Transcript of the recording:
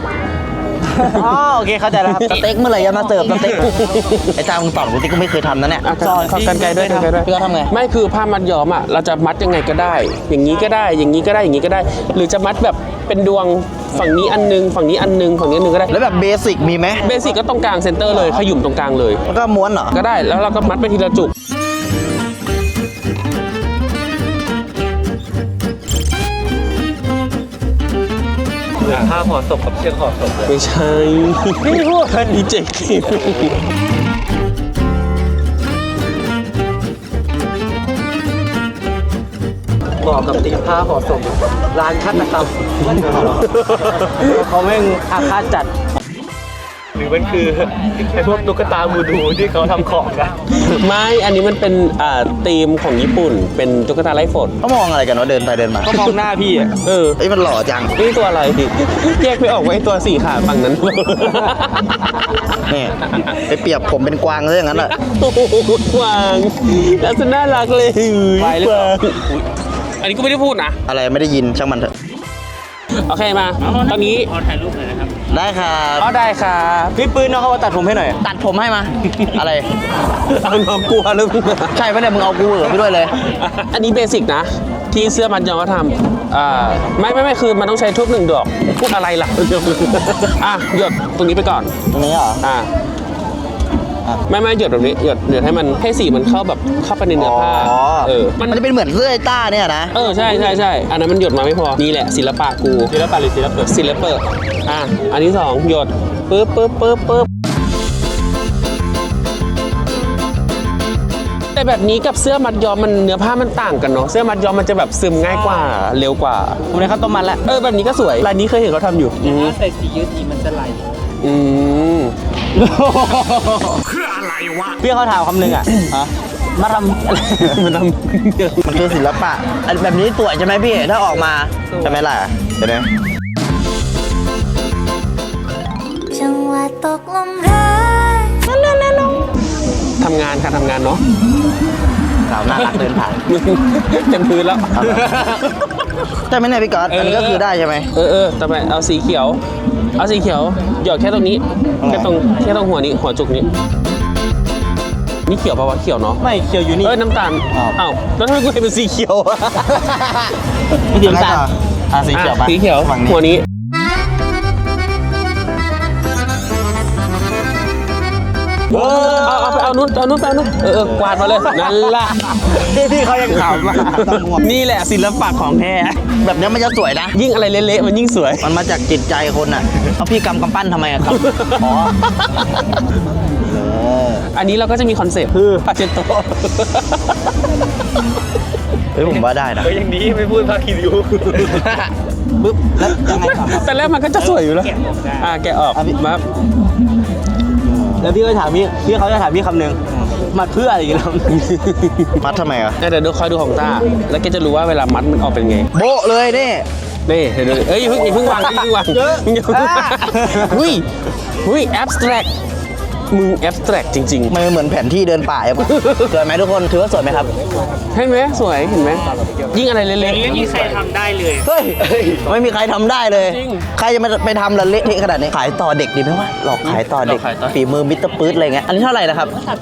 อ๋อโอเคเข้าใจแล้วครับสเต็กเมื่อไหร่จะมาเสิร์ฟสเต็กไอ้ตามึงตอบกูที่กูไม่เคยทำนะเนี่ยสอนขอกันไกลด้วยกันไกลด้วยพี่ก็ทำไงไม่คือผ้ามัดย้อมอะเราจะมัดยังไงก็ได้ อย่างนี้ก็ได้ อย่างนี้ก็ได้อย่างนี้ก็ได้ หรือจะมัดแบบเป็นดวงฝั่งนี้อันนึงฝั่งนี้อันนึงฝั่งนี้อันนึงก็ได้แล้วแบบเบสิกมีไหมเบสิกก็ตรงกลางเซนเตอร์เลยขยุ่มตรงกลางเลยแล้วก็ม้วนเหรอก็ได้แล้วเราก็มัดไปทีละจุก ผ้าห่อศพกับเชือกห่อศพเลยไม่ใช่ไม่พูดดีเจคิมเหมาะกับตีผ้าห่อศพร้านคัดนะครับเขาแม่งอาฆาตจัด หรือมันคือไอ้พวกตุ๊กตามูดูที่เขาทำของกันไม่อันนี้มันเป็นอ่าธีมของญี่ปุ่น เป็นตุ๊กตาไร้ฝนเขามองอะไรกันวะเดินไปเดินมาก็มองหน้าพี่อะเออไอ้ยมันหล่อจังนี่ตัวอะไรแยกไม่ออกว่าไอ้ตัวสี่ขาฝั่งนั้น นี่ไปเปรียบผมเป็นกวางซะอย่างนั้นแหละโอ้โหกวางแล้วจะน่ารักเลยไปหรือเปล่า อันนี้ก็ไม่ได้พูดนะ อะไรไม่ได้ยินช่างมันเถอะ โอเคมา ตอนนี้ ได้ครับ อ๋อได้ครับพี่ปืนน้องเขามาตัดผมให้หน่อย ตัดผมให้มา อะไร เอาน้องกลัวหรือเปล่าใช่ปะเนี่ยมึงเอากูเหรอไปด้วยเลย อันนี้เบสิกนะ ที่เสื้อมันยองเขาทำอ่าไม่ไม่ไม่คือมันต้องใช้ทุบหนึ่งดอกพูดอะไรล่ะ อะหยดตรงนี้ไปก่อน ตรงนี้เหรอ อ่ะ ไม่ไม่หยดแบบนี้หยดหยดให้มันให้สีมันเข้าแบบเข้าไปในเนื้อผ้าอ๋อ เออมันจะเป็นเหมือนเสื้อไอ้ต้าเนี่ยนะ เออใช่ใช่ใช่อันนั้นมันหยดมาไม่พอนี่แหละศิลปะกู ศิลปะหรือศิลปะศิลปะอะอันที่สองหยดปึ๊บปึ๊บปึ๊บปึ๊บแต่แบบนี้กับเสื้อมัดย้อมมันเนื้อผ้ามันต่างกันเนาะเสื้อมัดย้อมมันจะแบบซึมง่ายกว่าเร็วกว่า ผมในข้าวต้มมันแล้วเออแบบนี้ก็สวยลายนี้เคยเห็นเขาทำอยู่อืมใส่สียืดสีมันจะไหลอืม พี่เขาถามคำหนึ่งอะ ฮะมาทำมันทำมันคือศิลปะอันแบบนี้สวยใช่ไหมพี่ ถ้าออกมาใช่ไหมล่ะเห็นไหมจังหวะตกลมรักทำงานค่ะทำงานเนาะสาวน่ารักเดินผ่านมึงเต็มพื้นแล้วใช่ไหมเนี่ยพี่ก๊อตอันนี้ก็คือได้ใช่ไหมเออเออต่อไปเอาสีเขียว เอาสีเขียวหยอดแค่ตรงนี้ แค่ตรงแค่ตรงหัวนี้หัวจุกนี้ นี่เขียวปะวะเขียวเนาะไม่เขียวอยู่นี่ เอ้ยน้ำตาลอ้าว อ้าวแล้วทำไมกูเห็นเป็นสีเขียวอะไม่สีน้ำตาลอะสีเขียวปะสีเขียวฝั่งนี้หัวนี้ เออเอาเอาไปเอานู้นเอานู้นไปเอานู้นเออเออกวาดมาเลยนั่นละพี่พี่เขายังขำอะนี่แหละศิลปะของแท้แบบเนี้ยมันจะสวยนะ ยิ่งอะไรเละๆมันยิ่งสวย มันมาจากจิตใจคนอะเอาพี่กำกำปั้นทำไมอะครับอ๋อเอ ออันนี้เราก็จะมีคอนเซปต์คือปาเชโตเฮ้ยผมว่าได้นะ ก็ยังดีไม่พูดภาคีริวปึ๊บแล้วยังไงต่อครับ แต่แรกมันก็จะสวยอยู่แล้ว อ่าแกะออกอะพี่ มาแล้วพี่ก็ถามพี่พี่เขาจะถามพี่คำหนึ่งมัดเพื่ออะไรอย่างเงี้ยมัดทำไมอะเดี๋ยวดูคอยดูของตา แล้วแกจะรู้ว่าเวลามัดมันออกเป็นไง โบะเลยนี่ นี่เดี๋ยวดูเอ้ยอย่าเพิ่งอย่าเพิ่งวางอย่าเพิ่งวางเยอะอย่าเพิ่งวางอะหุ้ยหุ้ย abstract มึง abstract จริง มันเหมือนแผนที่เดินป่าอะสวยไหมทุกคนถือว่าสวยไหมครับ ๆ ให้ไหมสวยเห็นไหมยิ่งอะไรเล็กๆยิ่งใครทำได้เลย เฮ้ย ไม่มีใครทำได้เลย จริงใครจะมาไปทำละเละเทะขนาดนี้ ขายต่อเด็กดีไหมวะหลอกขายต่อเด็ก หลอกขายต่อ ฝีมือมิสเตอร์ปื๊ดอะไรเงี้ย อันนี้เท่าไหร่นะครับ